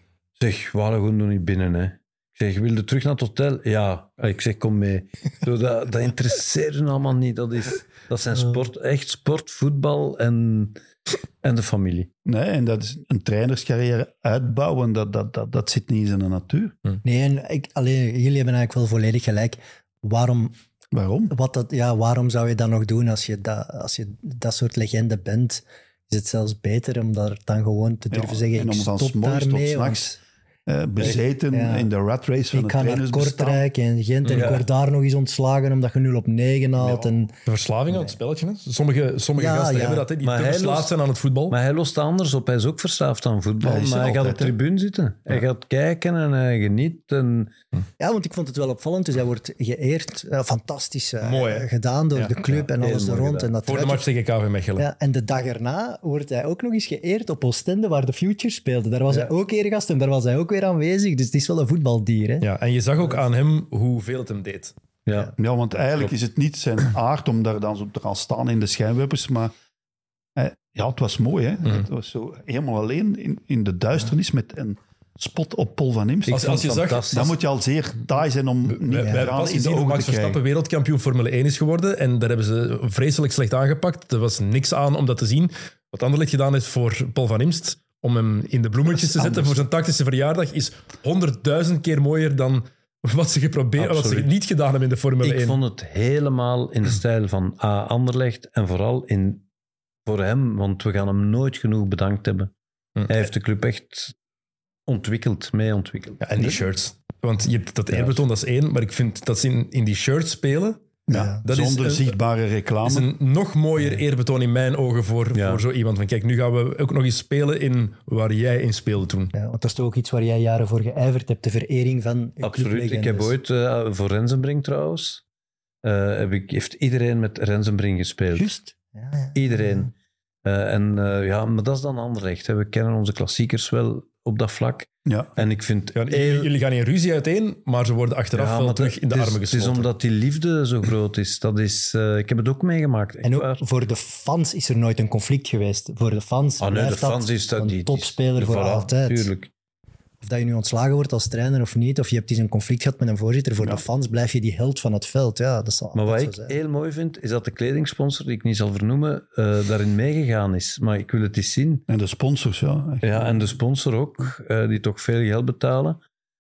Zeg, waarom gaan we niet binnen, hè? Ik zeg, wilde terug naar het hotel? Ja. Ah, Ik zeg, kom mee. Zo, dat, dat interesseert hun allemaal niet. Dat, is, dat zijn sport, echt sport, voetbal en, en de familie. Nee, en dat is een trainerscarrière uitbouwen, dat, dat, dat, dat zit niet in zijn natuur. Nee, en ik, alleen, jullie hebben eigenlijk wel volledig gelijk. Waarom, Waarom? wat dat, ja, waarom zou je dat nog doen als je, dat als je dat soort legende bent? Is het zelfs beter om daar dan gewoon te durven Ja, zeggen, en ik om van stop s'morgens tot daarmee, s'nachts want Eh, bezeten Ja. in de rat race van ik het ga naar trainersbestaan. Kortrijk en Gent en ik word daar nog eens ontslagen omdat je 0 op 9 haalt. Ja. En, De verslaving aan het spelletje. Hè? Sommige, sommige Ja, gasten ja. hebben dat. Hè? Die Maar te hij verslaafd lost- zijn aan het voetbal. Maar hij lost anders op. Hij is ook verslaafd aan voetbal. Hij is er maar hij gaat op de altijd, hè? tribune zitten. Hij gaat kijken en hij geniet. En Ja, want ik vond het wel opvallend. Dus hij wordt geëerd, eh, fantastisch eh, Mooi, hè? gedaan door de club en heel alles er mooi rond. gedaan. En dat voor de eruit- match tegen KV Mechelen. Ja, en de dag erna wordt hij ook nog eens geëerd op Oostende, waar de Future speelde. Daar was hij ook eergast en daar was hij ook weer aanwezig. Dus het is wel een voetbaldier. Hè? Ja, en je zag ook aan hem hoeveel het hem deed. ja. Ja, want eigenlijk is het niet zijn aard om daar dan zo te gaan staan in de schijnwerpers, maar eh, ja, het was mooi. Hè? Mhm. Het was zo helemaal alleen in, in de duisternis met een spot op Paul van Imst. Als, als je zag, fantastisch. Dan moet je al zeer taai zijn om niet Wij, te wij gaan pas in de gezien hoe ogen Max te Verstappen krijgen. wereldkampioen Formule 1 is geworden. En daar hebben ze vreselijk slecht aangepakt. Er was niks aan om dat te zien. Wat Anderlecht gedaan heeft voor Paul van Imst, om hem in de bloemetjes te zetten voor zijn tactische verjaardag, is honderdduizend keer mooier dan wat ze geprobeerd, wat ze Absoluut. niet gedaan hebben in de Formule Ik 1. vond het helemaal in de stijl van A. Anderlecht. En vooral in, voor hem, want we gaan hem nooit genoeg bedankt hebben. Hm. Hij heeft de club echt ontwikkeld, mee ontwikkeld. Ja, en die shirts. Want je hebt dat Everton, dat is één, maar ik vind dat ze in, in die shirts spelen, Ja, dat is zonder een- zichtbare is reclame. een nog mooier eerbetoon in mijn ogen voor, Ja. voor zo iemand. Van kijk, nu gaan we ook nog eens spelen in waar jij in speelde toen. Ja, want dat is toch ook iets waar jij jaren voor geijverd hebt, de verering van je Absoluut. Ik clublegendes. heb ooit eh, voor Rensenbrink trouwens. eh, heb ik, heeft iedereen met Rensenbrink gespeeld. Juist. Ja, ja. Iedereen. Mm. Eh, en eh, ja, maar dat is dan Anderlecht. Hè. We kennen onze klassiekers wel op dat vlak. ja. En ik vind Ja, heel- jullie, jullie gaan in ruzie uiteen, maar ze worden achteraf Ja, wel maar terug dat- in de het is- armen gesloten. Het is omdat die liefde zo groot is. Dat is eh, ik heb het ook meegemaakt. echt En ook waar. voor de fans is er nooit een conflict geweest. Voor de fans Ah, nee, de blijft dat fans is dat een die- die- topspeler voor Voilà, altijd. Tuurlijk. Of dat je nu ontslagen wordt als trainer of niet, of je hebt eens een conflict gehad met een voorzitter, voor de fans blijf je die held van het veld. Ja, dat zal Maar wat altijd ik zo zijn. heel mooi vind, is dat de kledingsponsor, die ik niet zal vernoemen, eh, daarin meegegaan is. Maar ik wil het eens zien. En de sponsors, ja. echt. Ja, en de sponsor ook, eh, die toch veel geld betalen.